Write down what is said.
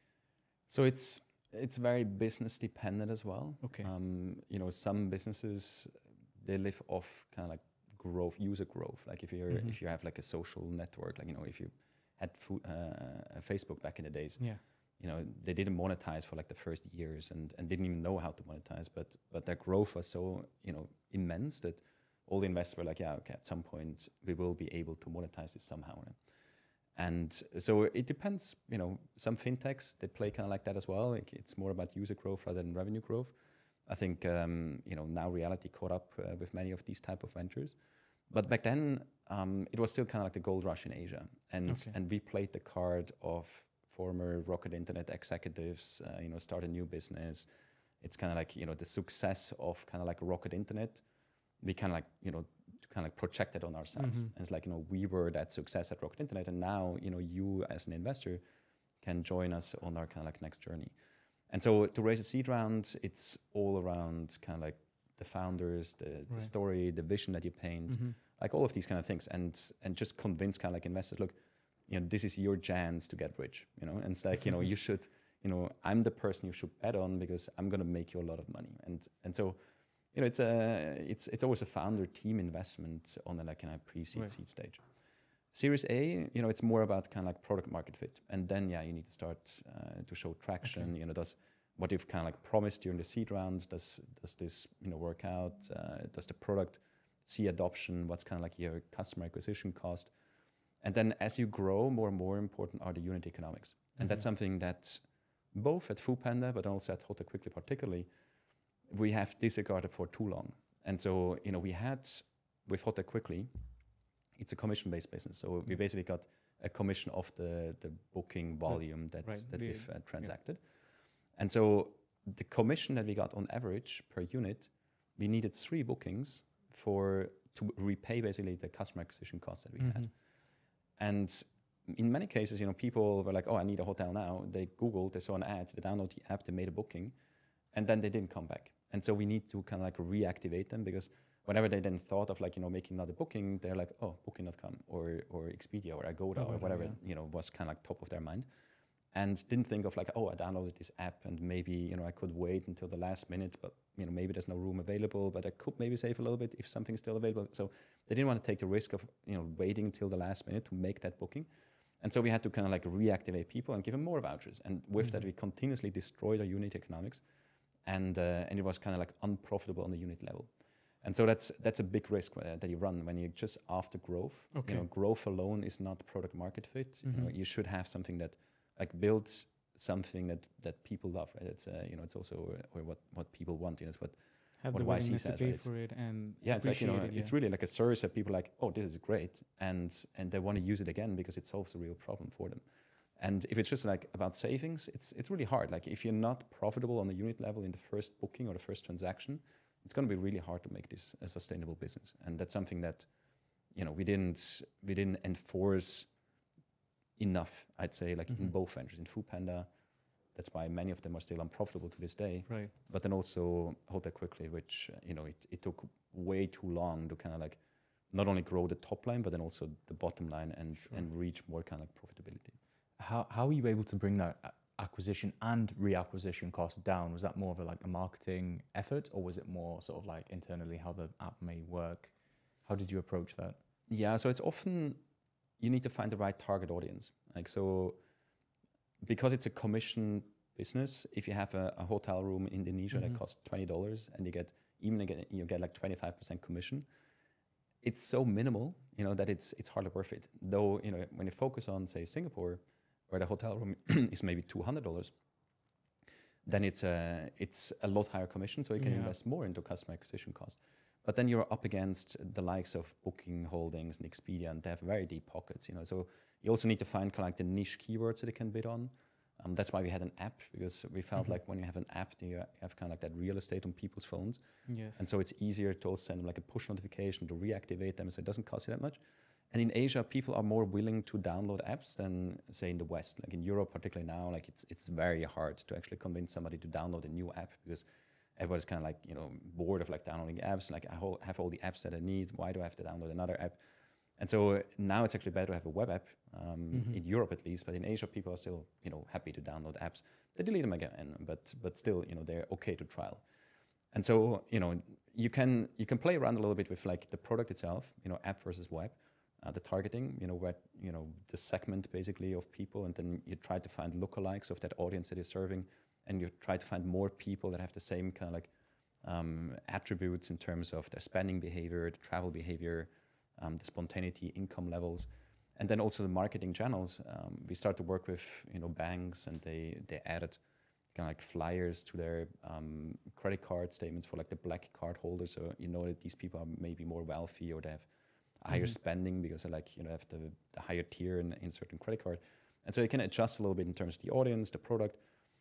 So it's it's very business dependent as well. Okay. Um, you know, some businesses they live off kind of like growth, user growth. Like if you're Mhm. if you have like a social network, like you know, if you had fo- uh, Facebook back in the days, Yeah. you know, they didn't monetize for like the first years and, and didn't even know how to monetize. But but their growth was so you know immense that all the investors were like, yeah, okay, at some point we will be able to monetize this somehow. right? And so it depends. You know, some fintechs they play kind of like that as well. Like it's more about user growth rather than revenue growth. I think um, you know now reality caught up uh, with many of these type of ventures. But back then, um, it was still kind of like the gold rush in Asia, and Okay. and we played the card of former Rocket Internet executives. Uh, you know, start a new business. It's kind of like you know the success of kind of like Rocket Internet. We kind of like you know kind of like projected on ourselves. Mhm. And it's like you know we were that success at Rocket Internet, and now you know you as an investor can join us on our kind of like next journey. And so to raise a seed round, it's all around kind of like the founders, the, the Right. story, the vision that you paint, Mhm. like all of these kind of things, and and just convince kind of like investors, look, you know, this is your chance to get rich, you know, and it's like you know you should, you know, I'm the person you should bet on because I'm gonna make you a lot of money, and and so. You know, it's a it's it's always a founder team investment on a like kind of pre-seed Right. seed stage. Series A, you know, it's more about kind of like product market fit, and then yeah, you need to start uh, to show traction. You know, does what you've kind of like promised during the seed round does does this you know work out? Uh, does the product see adoption? What's kind of like your customer acquisition cost? And then as you grow, more and more important are the unit economics, and that's Mhm. something that both at Foodpanda but also at Hotel Quickly particularly, we have disregarded for too long. And so you know we had with Hotel Quickly, it's a commission-based business. So we Yeah. basically got a commission of the the booking volume that right, that the- we've uh, transacted. And so the commission that we got on average per unit, we needed three bookings for to repay basically the customer acquisition costs that we had. Mhm. And in many cases, you know, people were like, "Oh, I need a hotel now." They googled, they saw an ad, they downloaded the app, they made a booking, and then they didn't come back. And so we need to kind of like reactivate them because whenever they then thought of like you know making another booking, they're like, "Oh, Booking.com or or Expedia or Agoda or whatever," yeah. you know, was kind of like top of their mind. And didn't think of like, oh, I downloaded this app and maybe you know I could wait until the last minute, but you know maybe there's no room available, but I could maybe save a little bit if something's still available. So they didn't want to take the risk of you know waiting till the last minute to make that booking. And so we had to kind of like reactivate people and give them more vouchers. And with that, Mhm. we continuously destroyed our unit economics, and uh, and it was kind of like unprofitable on the unit level. And so that's that's a big risk uh, that you run when you're just after growth. Okay. You know, growth alone is not product market fit. You, know, Mhm. you should have something that like builds something that that people love. Right? It's uh, you know it's also uh, or what what people want. You know, it's what Have what the YC willingness to says, pay right? For it and yeah, it's like you know, it, it's really like a service that people are like, oh, this is great, and and they want to use it again because it solves a real problem for them. And if it's just like about savings, it's it's really hard. Like if you're not profitable on the unit level in the first booking or the first transaction, it's going to be really hard to make this a sustainable business. And that's something that, you know, we didn't we didn't enforce enough. I'd say like in Mhm. both ventures in Foodpanda. That's why many of them are still unprofitable to this day Right. but then also Hotel Quickly, which you know it, it took way too long to kind of like not only grow the top line but then also the bottom line and Sure. and reach more kind of like profitability. How how were you able to bring that acquisition and reacquisition cost down? Was that more of a like a marketing effort, or was it more sort of like internally how the app may work? How did you approach that? Yeah, so it's often you need to find the right target audience. Like so, because it's a commission business. If you have a, a hotel room in Indonesia Mhm. that costs twenty dollars and you get even get, you get like twenty five percent commission, it's so minimal, you know, that it's it's hardly worth it. Though you know when you focus on say Singapore, where the hotel room is maybe two hundred dollars, then it's a it's a lot higher commission, so you can Yeah. invest more into customer acquisition cost. But then you're up against the likes of Booking Holdings and Expedia, and they have very deep pockets, you know. So you also need to find kind of like the niche keywords that they can bid on. Um, that's why we had an app because we felt Mhm. like when you have an app, you have kind of like that real estate on people's phones, Yes. and so it's easier to also send them like a push notification to reactivate them, so it doesn't cost you that much. And in Asia, people are more willing to download apps than say in the West. Like in Europe, particularly now, like it's it's very hard to actually convince somebody to download a new app because everybody's kind of like you know bored of like downloading apps. Like I have all the apps that I need. Why do I have to download another app? And so now it's actually better to have a web app um, Mhm. in Europe at least, but in Asia people are still you know happy to download apps. They delete them again, but but still you know they're okay to trial. And so you know you can you can play around a little bit with like the product itself, you know, app versus web, uh, the targeting, you know, where, you know the segment basically of people, and then you try to find lookalikes of that audience that you're serving, and you try to find more people that have the same kind of like um, attributes in terms of their spending behavior, the travel behavior, um, the spontaneity, income levels, and then also the marketing channels. Um, we start to work with you know banks, and they they added kind of like flyers to their um, credit card statements for like the black card holders. So you know that these people are maybe more wealthy or they have higher Mhm. spending because they like you know have the, the higher tier in, in certain credit card, and so you can adjust a little bit in terms of the audience, the product,